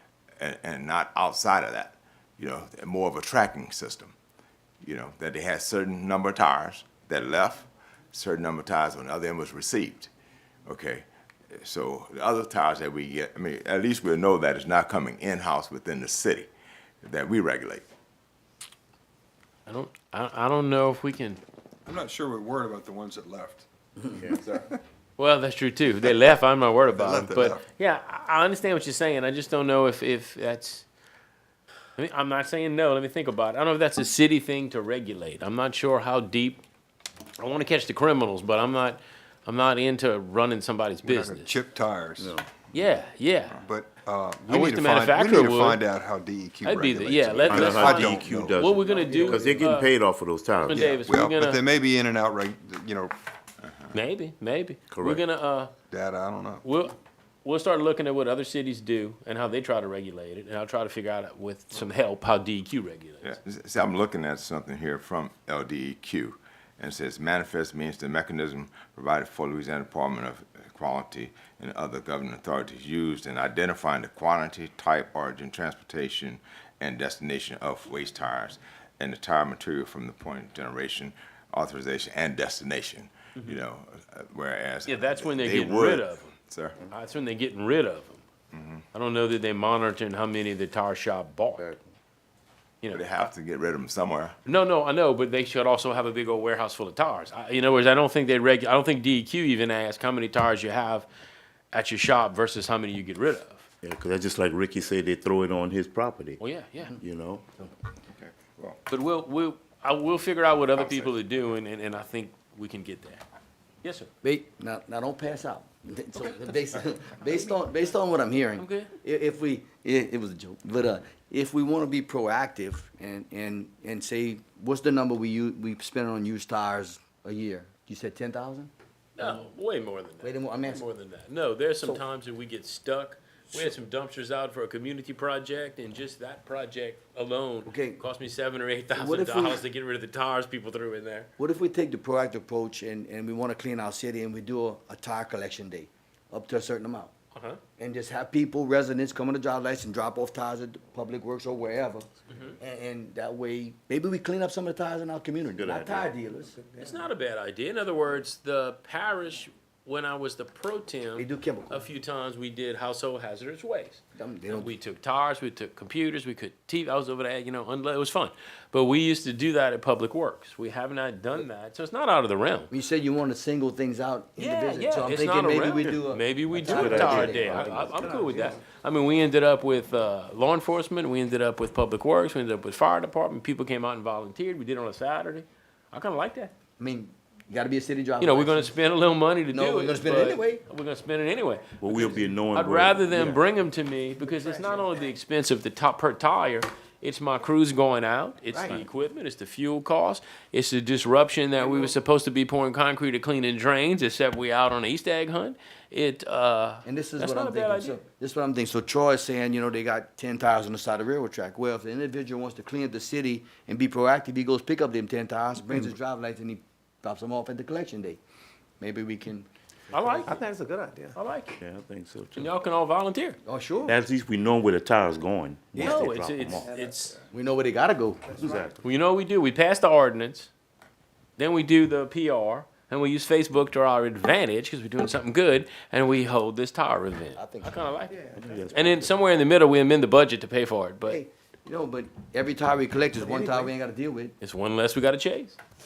and, and not outside of that. You know, more of a tracking system you know, that they had certain number of tires that left, certain number of tires on the other end was received. Okay, so the other tires that we get, I mean, at least we'll know that it's not coming in-house within the city that we regulate. I don't, I, I don't know if we can. I'm not sure we're worried about the ones that left. Well, that's true too. They left. I'm not worried about left, it. they But left. yeah, I I understand what you're saying. I just don't know if if that's. I mean, I'm not saying no. Let me think about it. I don't know if that's a city thing to regulate. I'm not sure how deep. I want to catch the criminals, but I'm not. I'm not into running somebody's We're not gonna business. Chip tires, Yeah, yeah. but, uh, I we wish need to the find, we manufacturer need to would. find out how DEQ That'd be the- regulates. yeah, it. let- I let's don't find know. out. I don't DEQ know. does, What we're gonna do? because they're getting uh, paid off of those Mr. towns. Davis, Well, we're but they gonna may be in and out, reg- you know, maybe, maybe. We're Correct. gonna uh. data, I don't know. We'll we'll start looking at what other cities do and how they try to regulate it, and I'll try to figure out with some help how DEQ regulates. Yeah, s- See, I'm looking at something here from LDEQ, and it says manifest means the mechanism provided for Louisiana Department of Equality and other government authorities used in identifying the quantity, type, origin, transportation, and destination of waste tires and the tire material from the point of generation, authorization, and destination, you know, uh, whereas. Mm-hmm. Yeah, that's when they're they getting would- rid of 'em. Sir, That's when they're getting rid of them. I don't know that they're monitoring how many the tire shop bought. You they know, have to get rid of them somewhere. no, no, I know, but they should also have a big old warehouse full of tires. I, in other words, I don't think they reg. I don't think DEQ even asks how many tires you have at your shop versus how many you get rid of. Yeah, because that's just like Ricky said, they throw it on his property, Well, yeah, yeah. you know? Okay, well, But we'll, we'll, I will figure out what other people are doing, and, and I think we can get there. Yes, sir. Wait, now, now don't pass out. So, based, based on, based on what I'm hearing. I'm good. i- If, we, it, it was a joke, but, uh, if we wanna be proactive and, and, and say, what's the number we u, we spend on used tires a year? You said ten thousand? No, way more than that. Wait a Um, mo- I'm Way asking- More than that. No, there's some times that we get stuck. We had some dumpsters out for a community project, and just that project alone Okay. cost me seven or eight What thousand if we- dollars to get rid of the tires people threw in there. What if we take the proactive approach and, and we want to clean our city and we do a, a tire collection day up to a certain amount? Uh-huh. And just have people, residents, come on the job lights and drop off tires at Public Works or wherever. Mm-hmm. And, and that way, maybe we clean up some of the tires in our community, Good not idea. tire dealers. It's not a bad idea. In other words, the parish, when I was the pro temp. They do chemical. A few times we did household hazardous waste. Them- they And don't- we took tires, we took computers, we could TV, I was over there, you know, unlo- it was fun. But we used to do that at Public Works. We have not done that, so it's not out of the realm. You said you want to single things out Yeah, individually, so yeah, I'm it's thinking not maybe around. we do a. Maybe we a do a tire tire day. day. I, I think I, it's a I'm good cool with that. I mean, we ended up with, uh, law enforcement, we ended up with public works, we ended up with fire department, people came out and volunteered, we did it on a Saturday. I kinda like that. I mean, gotta be a city driver. You know, we're gonna spend a little money to do No, it. we're gonna spend it but anyway. We're gonna spend it anyway. But we'll be knowing. I'd where- rather them yeah. bring them to me, because it's not only the expense of the top per tire, it's my crews going out, it's the Right. equipment, it's the fuel cost, it's the disruption that we were supposed to be pouring concrete to cleaning drains, except we out on an East egg hunt. It, uh. And this is that's what not I'm a bad thinking, idea. so, this is what I'm thinking, so Troy is saying, you know, they got ten tires on the side of the railroad track, well, if the individual wants to clean up the city and be proactive, he goes pick up them ten tires, brings his drive lights, and he drops them off at the collection day. Maybe we can, I like I it, think it's a good idea. I like it. Yeah, I think so And too. y'all can all volunteer. oh, sure, At least we know where the tire's going. once they No, it's, drop 'em it's, off. it's, we know where they gotta go. Exactly. well, you know what we do? We pass the ordinance, then we do the PR, and we use Facebook to our advantage because we're doing something good, and we hold this tire event. I I think- kind of like it. That's And then somewhere in the middle, we amend the budget to pay for it, but Hey, you know, but every tire we collect is one tire we ain't gotta deal with. it's one less we got to chase.